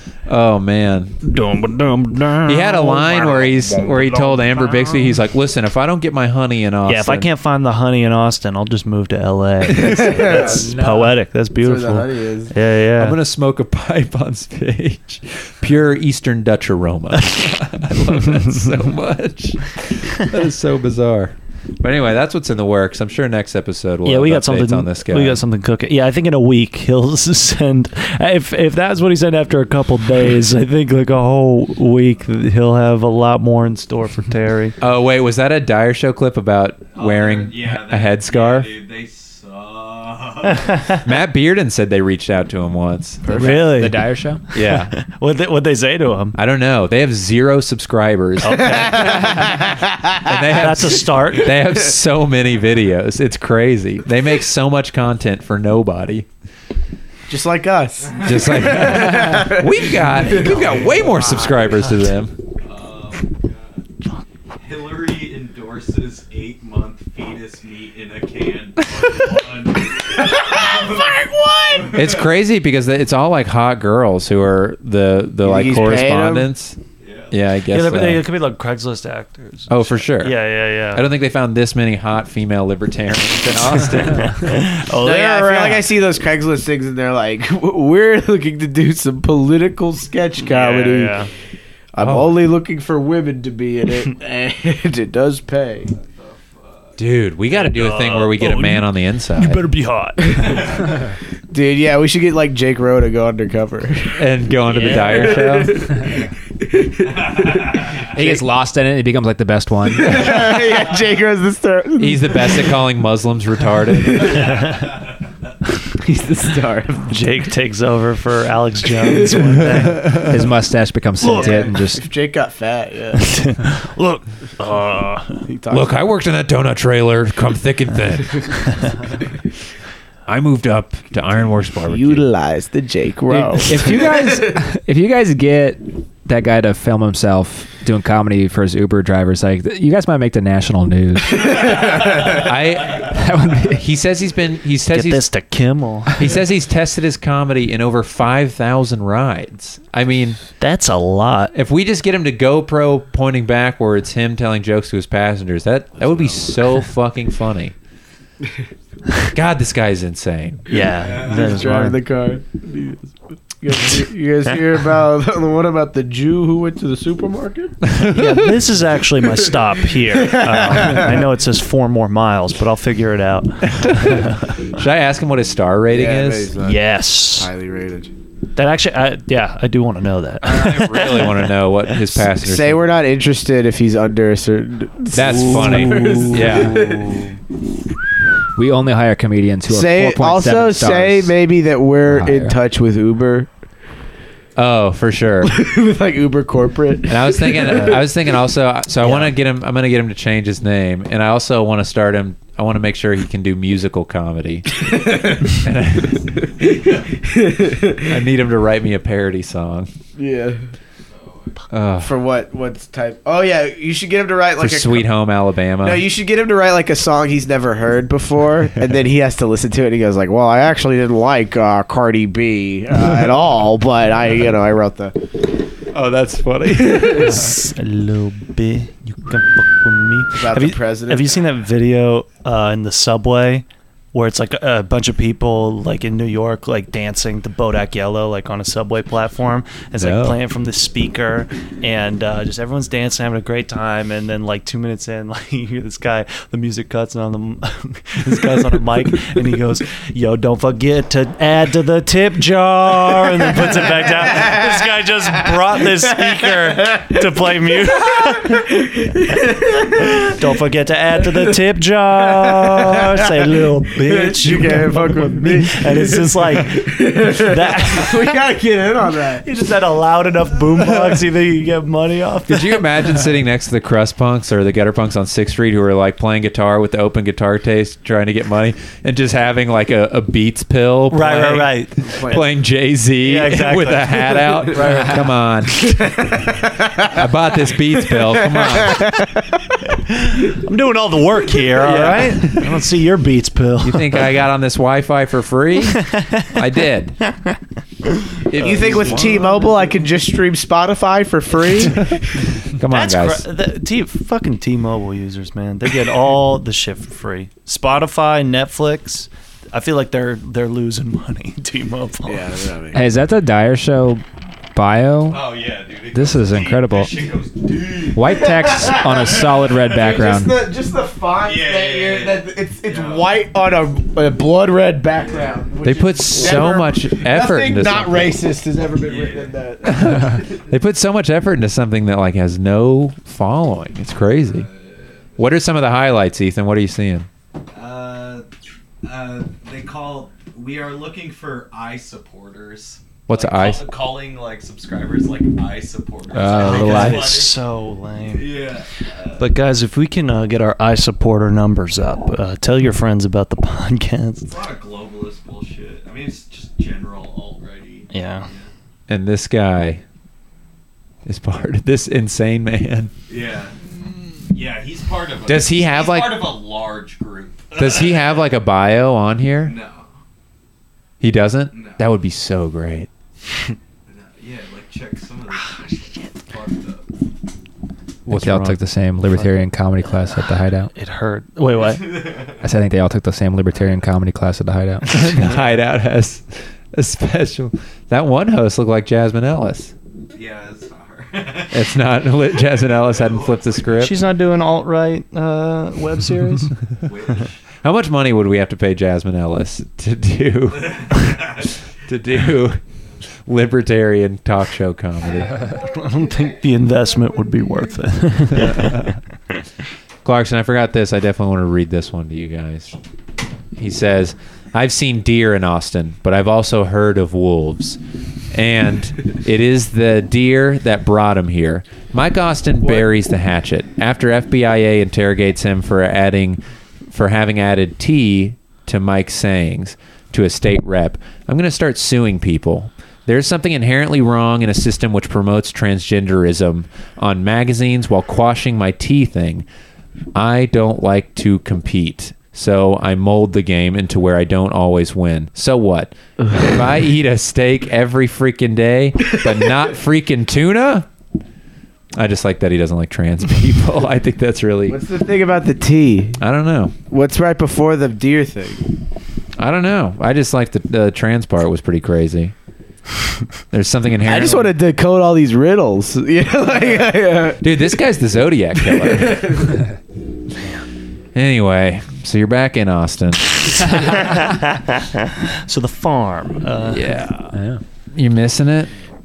Oh man, he had a Oh, line where he's where he told Amber Bixby, he's like, "Listen, if I don't get my honey in Austin, Yeah, if I can't find the honey in Austin, I'll just move to L.A. That's, that's poetic. That's That's beautiful. where the honey is. yeah, yeah. I'm gonna smoke a pipe on stage. Pure Eastern Dutch aroma. I love that so much. That is so bizarre. But anyway, that's what's in the works. I'm sure next episode we'll yeah, have we updates got something on this guy. We got something cooking. Yeah, I think in a week he'll s- send. If if that's what he sent after a couple days, I think like a whole week he'll have a lot more in store for Terry. Oh wait, was that a Dire Show clip about Oh, wearing a headscarf? they Oh. suck. Matt Bearden said they reached out to him once. Really? The Dyer Show. Yeah, what they, what they say to him? I don't know. They have zero subscribers. and they have That's a start. They have so many videos. It's crazy. They make so much content for nobody. Just like us. Just like we've got, we've got way more subscribers to them. horse's eight month fetus meat in a can. Part one. Part one. It's crazy because it's all like hot girls who are the the like he's paying 'em? correspondents. Yeah. Yeah, I Yeah, guess. they- they so. could be like Craigslist actors. Oh, for sure. Yeah, yeah, I yeah. don't think they found this many hot female libertarians in Austin. Oh, No, yeah, I they're feel like around. I see those Craigslist things and they're like, we're looking to do some political sketch comedy. Yeah, yeah. I'm only looking for women to be in it, and it does pay. Dude, we got to do a thing where we get Oh, a man on the inside You better be hot. Dude, yeah, we should get like Jake Rowe to go undercover. and go onto the Yeah. Dyer show. He gets lost in it. He becomes like the best one. yeah, Jake Rowe's the star. He's the best at calling Muslims retarded. He's the star. Of Jake takes over for Alex Jones one day. His mustache becomes sentient and just if Jake got fat, yeah. Look, uh, He talks Look, I worked in that donut trailer, come thick and thin. I moved up to Ironworks Barbecue. utilize the Jake Rowe. Dude, if you guys if you guys get that guy to film himself doing comedy for his Uber drivers, like th- you guys might make the national news. I that would be he says he's been he says get he's this to Kimmel. he says he's tested his comedy in over 5,000 rides. I mean, That's a lot. if we just get him to GoPro pointing backwards, him telling jokes to his passengers, that that would be so fucking funny. God, this guy's insane. Yeah, that He's is driving wild. the car. You guys, you guys hear about the one about the Jew who went to the supermarket? yeah, this is actually my stop here. Um, I know it says four more miles, but I'll figure it out. Should I ask him what his star rating is? yes, highly rated. that actually, I, yeah, I do want to know that. I really want to know what his passengers Say we're not interested if he's under a certain. That's funny. Yeah. we only hire comedians who are Say 4.7 also stars. say maybe that we're Higher. in touch with Uber, Oh, for sure. with like Uber corporate. And I was thinking, uh, I was thinking also. So I want to get him. I'm going to get him to change his name, and I also want to start him. I want to make sure he can do musical comedy. And I, I need him to write me a parody song. Yeah. Ugh. For what? What's type? Oh yeah, you should get him to write like for a Sweet Home Alabama. No, you should get him to write like a song he's never heard before, and then he has to listen to it. and He goes like, "Well, I actually didn't like uh, Cardi B uh, at all, but I, you know, I wrote the." oh, that's funny. a little bit. You can fuck with me. About have the you, president? Have you seen that video uh, in the subway where it's like a, a bunch of people like in New York like dancing to Bodak Yellow like on a subway platform? It's like No. playing from the speaker and uh, just everyone's dancing, having a great time. And then like two minutes in, like you hear this guy, the music cuts and on the this guy's on a mic and he goes, "Yo, don't forget to add to the tip jar," and then puts it back down. This guy just brought this speaker to play music. Don't forget to add to the tip jar. Say, little bitch, You can't fuck with me. And it's just like that. we gotta get in on that. You just had a loud enough boombox. You think you get money off? Could you imagine sitting next to the crust punks or the gutter punks on Sixth Street who are like playing guitar with the open guitar taste, trying to get money, and just having like a, a Beats pill, Right, playing, right, right. playing Jay Z Yeah, exactly. with a hat out? Come on, I bought this Beats pill. Come on, I'm doing all the work here. All right. I don't see your beats, Bill. you think I got on this Wi-Fi for free? I did. If You think with T-Mobile I can just stream Spotify for free? Come on, That's guys. cr- the, T- fucking T-Mobile users, man. They get all the shit for free. Spotify, Netflix. I feel like they're they're losing money. T-Mobile. Hey, is that the Dyer Show bio? Oh yeah, dude. it This goes is deep. incredible. That shit goes deep. White text on a solid red background. Just the, just the font Yeah, that yeah, you're, yeah. that it's it's white on a, a blood red background. which They is put so never- much effort Nothing into not something. racist has ever been written in that. They put so much effort into something that like has no following. It's crazy. What are some of the highlights, Ethan? What are you seeing? Uh, uh, they call. We are looking for I supporters. What's like, a I- call- calling like subscribers like I supporters. Oh, I the think like- that's That lights. is funny. so lame. Yeah. uh, Uh, But guys, if we can uh, get our I supporter numbers up, uh, tell your friends about the it's a podcast. lot of globalist bullshit. I mean, it's just general alt righty. Yeah. And this guy is part of this insane man. Yeah. Mm, Yeah, he's part of. A, Does he have, he's like- part of a large group? Does he have like a bio on here? No, He doesn't. No. That would be so great. no. Yeah, like check some of this. shit. Fucked up. they all took the same libertarian comedy class at the hideout. It hurt. Wait, what? I said I think they all took the same libertarian comedy class at the hideout. the hideout has a special. That one host looked like Jasmine Ellis. Yeah, it's not her. It's not Jasmine Ellis hadn't flipped the script. She's not doing alt right uh, web series. How much money would we have to pay Jasmine Ellis to do to do libertarian talk show comedy? I don't think the investment would be worth it. Clarkson, I forgot this. I definitely want to read this one to you guys. He says, I've seen deer in Austin, but I've also heard of wolves. And it is the deer that brought him here. Mike Austin buries the hatchet after FBIA interrogates him for adding for having added T to Mike's sayings to a state rep. I'm going to start suing people. There is something inherently wrong in a system which promotes transgenderism on magazines while quashing my T thing. I don't like to compete. So I mold the game into where I don't always win. So what? if I eat a steak every freaking day, but not freaking tuna? I just like that he doesn't like trans people. I think that's really What's the thing about the T? I don't know. What's right before the deer thing? I don't know. I just like the, the trans part was pretty crazy. There's something inherent. I just want to decode all these riddles. You know, like, Dude, this guy's the Zodiac killer. anyway, so you're back in Austin. so the farm. Uh, Yeah. yeah. You missing it?